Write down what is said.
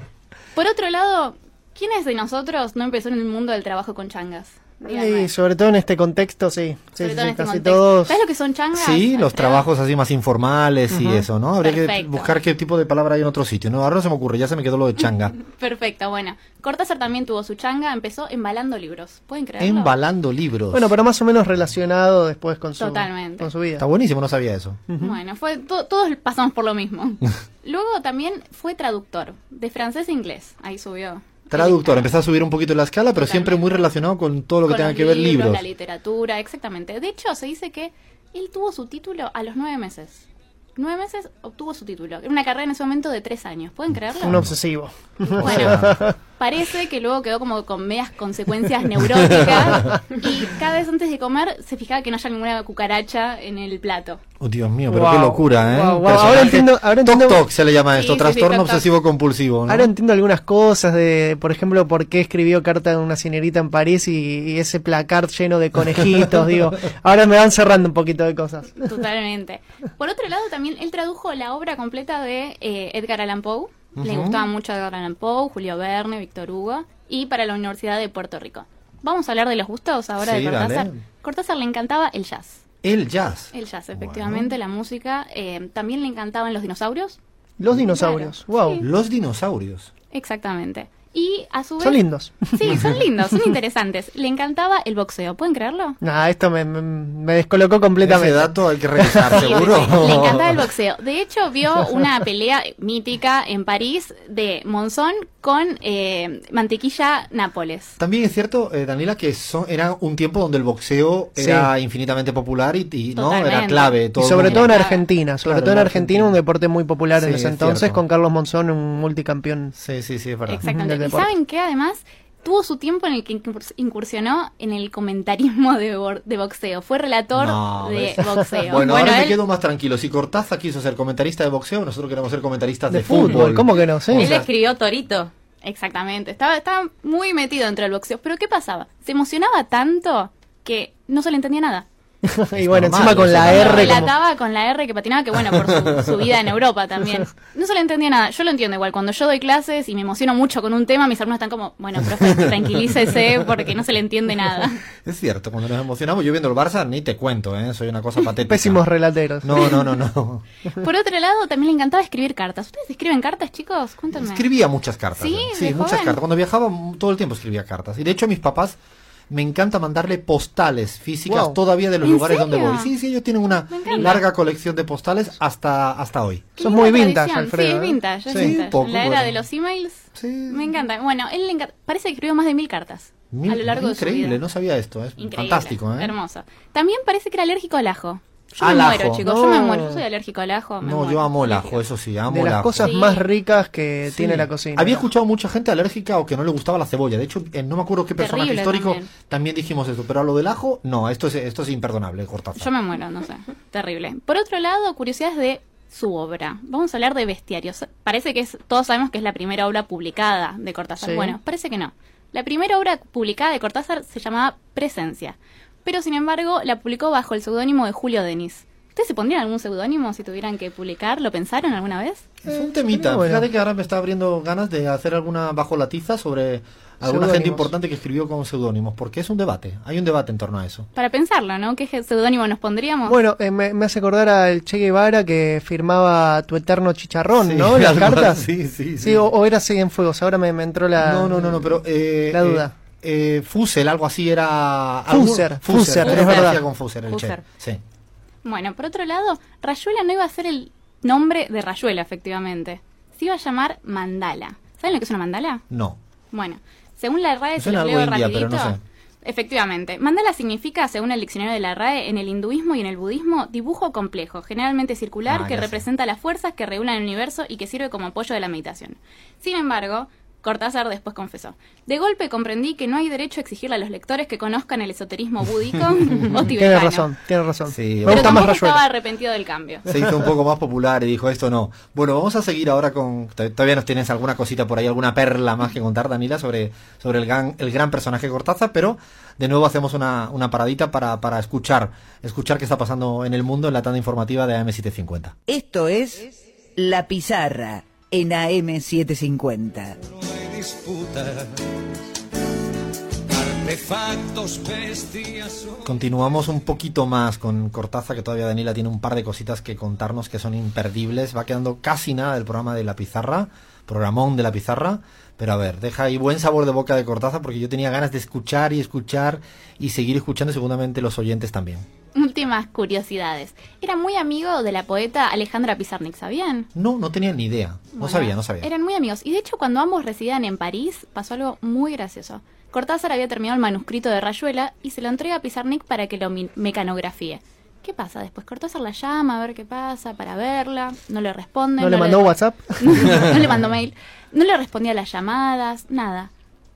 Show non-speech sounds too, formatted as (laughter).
Por otro lado, ¿quiénes de nosotros no empezó en el mundo del trabajo con changas? Díganme. Y sobre todo en este contexto, sí. Sí, Sobre sí, todo en sí, este casi contexto. todos. ¿Sabes lo que son changas? Sí, los trabajos así más informales y eso, ¿no? Habría que Perfecto. buscar qué tipo de palabra hay en otro sitio. No, ahora no se me ocurre, ya se me quedó lo de (laughs) changa. Perfecto, bueno. Cortázar también tuvo su changa, empezó embalando libros. ¿Pueden creerlo? Embalando libros. Bueno, pero más o menos relacionado después con su, Totalmente. con su vida. Está buenísimo, no sabía eso. Bueno, fue, to- todos pasamos por (laughs) lo mismo. Luego también fue traductor, de francés a inglés. Ahí subió. Traductor, empezó a subir un poquito la escala, pero siempre muy relacionado con todo lo que Con tenga los que ver libros. La literatura, exactamente. De hecho, se dice que él tuvo su título a los nueve meses. Nueve meses obtuvo su título. Era una carrera en ese momento de tres años. ¿Pueden creerlo? Un obsesivo. Bueno, parece que luego quedó como con medias (laughs) consecuencias neuróticas y cada vez antes de comer se fijaba que no haya ninguna cucaracha en el plato. Oh, Dios mío, pero qué Wow, locura, ¿eh? wow, wow. Personaje- Ahora entiendo- ahora Toc, entiendo- toc se le llama Sí, esto, sí, sí, trastorno toc, toc. obsesivo compulsivo, ¿no? Ahora entiendo algunas cosas de, por ejemplo, por qué escribió carta de una señorita en París y, y ese placard lleno (laughs) de conejitos, digo. Ahora me van cerrando un poquito de cosas. Totalmente. Por otro lado, también él tradujo la obra completa de eh, Edgar Allan Poe. Le gustaba mucho Edgar Allan Poe, Julio Verne, Víctor Hugo y para la Universidad de Puerto Rico. Vamos a hablar de los gustos ahora Sí, de Cortázar. dale. Cortázar le encantaba el jazz. El jazz. El jazz, efectivamente, la música. eh, también le encantaban los dinosaurios. Los dinosaurios, wow. Los dinosaurios. Exactamente. Y a su vez... Son lindos. Sí, son lindos, son interesantes. Le encantaba el boxeo, ¿pueden creerlo? Nah, esto me, me- me descolocó Ese completamente. dato hay que revisar, Sí, seguro. Le (laughs) encantaba el boxeo. De hecho, vio una pelea mítica en París de Monzón con eh, Mantequilla Nápoles. También es cierto, eh, Daniela, que son, era un tiempo donde el boxeo Sí. era infinitamente popular y, y, no era Totalmente. clave. Y Todo el sobre mundo. todo en Claro. Argentina, sobre Claro, todo en en Argentina, un Argentina. deporte muy popular en Sí, ese es entonces, cierto. con Carlos Monzón, un multicampeón. Sí, sí, sí, es verdad. Del Exactamente. ¿Y deporte. saben qué? Además, tuvo su tiempo en el que incurs- incursionó en el comentarismo de, bor- de boxeo. Fue relator No, de ¿ves? boxeo. Bueno, ahora me él- quedo más tranquilo. Si Cortaza quiso ser comentarista de boxeo, nosotros queremos ser comentaristas de, De fútbol, ¿cómo que no? Sí. O Él sea, escribió Torito. Exactamente. Estaba, estaba muy metido dentro del boxeo. Pero ¿qué pasaba? Se emocionaba tanto que no se le entendía nada. (laughs) y bueno, normal, encima con eso la también. R como- Relataba con la R que patinaba, que bueno, por su, (laughs) su vida en Europa también. No se le entendía nada. Yo lo entiendo igual. Cuando yo doy clases y me emociono mucho con un tema, mis alumnos están como, bueno, (laughs) profe, tranquilícese porque no se le entiende nada. es cierto, cuando nos emocionamos, yo viendo el Barça, ni te cuento, ¿eh? soy una cosa patética. pésimos relateros. No, no, no, (laughs) no. Por otro lado, también le encantaba escribir cartas. ¿Ustedes escriben cartas, chicos? Cuéntenme. Escribía muchas cartas. Sí, ¿eh? de muchas joven. cartas. Cuando viajaba mm, todo el tiempo escribía cartas. Y de hecho mis papás me encanta mandarle postales físicas Wow. todavía de los ¿En lugares donde serio? voy. Sí, sí, ellos tienen una Me encanta. larga colección de postales hasta hasta hoy. Qué Sos linda muy vintage, tradición. Alfredo, Sí, ¿eh? es vintage. es Sí, un vintage. poco, la era bueno. de los emails. Sí. Me encanta. Bueno, él le encanta- parece que escribió más de mil cartas Mil- a lo largo increíble, de su vida. no sabía esto, es Increíble, fantástico, ¿eh? Hermoso. También parece que era alérgico al ajo. Yo Al me ajo. muero, chicos. Yo me No. muero. Yo soy alérgico al ajo. me No, muero. yo amo el Alérgico. ajo, eso sí, amo de el las ajo. cosas Sí. más ricas que Sí. tiene la cocina. Había escuchado mucha gente alérgica o que no le gustaba la cebolla. De hecho, eh, no me acuerdo qué personaje Terrible histórico también. también. dijimos eso. Pero a lo del ajo, no, esto es, esto es imperdonable, Cortázar. Yo me muero, no sé. Terrible. Por otro lado, curiosidades de su obra. Vamos a hablar de bestiarios. Parece que es, todos sabemos que es la primera obra publicada de Cortázar. Sí. Bueno, parece que no. La primera obra publicada de Cortázar se llamaba Presencia. Pero sin embargo, la publicó bajo el seudónimo de Julio Denis. ¿Ustedes se pondrían algún seudónimo si tuvieran que publicar? ¿Lo pensaron alguna vez? Es un temita. Eh, bueno. Fíjate que ahora me está abriendo ganas de hacer alguna bajo la tiza sobre alguna Seudónimos. gente importante que escribió con seudónimos, porque es un debate. Hay un debate en torno a eso. Para pensarlo, ¿no? ¿Qué je- seudónimo nos pondríamos? Bueno, eh, me, me hace acordar al Che Guevara que firmaba Tu Eterno Chicharrón, Sí, Oh, (laughs) ¿no? Las algo cartas. así, sí, sí. Sí, o, o era Siguen Fuegos, ahora me, me entró la... No, no, no, no, pero. eh, La eh, duda. eh, Fusel, algo así era. Fuser, algún- Fuser, era es lo que verdad. hacía con Fuser, el Fuser. Che. Sí. Bueno, por otro lado, Rayuela no iba a ser el nombre de Rayuela, efectivamente. Se iba a llamar Mandala. ¿Saben lo que es una mandala? No. Bueno, según la RAE, Me se suena los algo india, leo pero rapidito. no sé. Efectivamente, mandala significa, según el diccionario de la RAE, en el hinduismo y en el budismo, dibujo complejo, generalmente circular, Ah, que ya sé. representa las fuerzas que regulan el universo y que sirve como apoyo de la meditación. Sin embargo, Cortázar después confesó, de golpe comprendí que no hay derecho a exigirle a los lectores que conozcan el (laughs) esoterismo búdico o tibetano. Tiene razón, tiene razón. Sí, me bueno. Pero gusta más tampoco estaba Rayuela. arrepentido del cambio. se hizo un poco más popular y dijo esto no. Bueno, vamos a seguir ahora con. to- Todavía nos tienes alguna cosita por ahí, alguna perla más que contar, Danila, sobre, sobre el, gran, el gran personaje Cortázar, pero de nuevo hacemos una, una paradita para, para escuchar, escuchar qué está pasando en el mundo en la tanda informativa de AM750. Esto es La Pizarra en AM750. No hay disputas, artefactos, bestias. Continuamos un poquito más con Cortázar, que todavía Danila tiene un par de cositas que contarnos que son imperdibles. Va quedando casi nada del programa de La Pizarra, programón de La Pizarra. Pero a ver, deja ahí buen sabor de boca de Cortázar, porque yo tenía ganas de escuchar y escuchar y seguir escuchando, y seguramente los oyentes también. Últimas curiosidades. Era muy amigo de la poeta Alejandra Pizarnik, ¿sabían? No, no tenía ni idea. No Bueno, sabía, no sabía. Eran muy amigos. Y de hecho, cuando ambos residían en París, pasó algo muy gracioso. Cortázar había terminado el manuscrito de Rayuela y se lo entrega a Pizarnik para que lo mi- mecanografíe. ¿Qué pasa después? Cortázar la llama a ver qué pasa, para verla. No le responde. ¿No le mandó WhatsApp? (laughs) no le mandó mail. No le respondía a las llamadas, nada.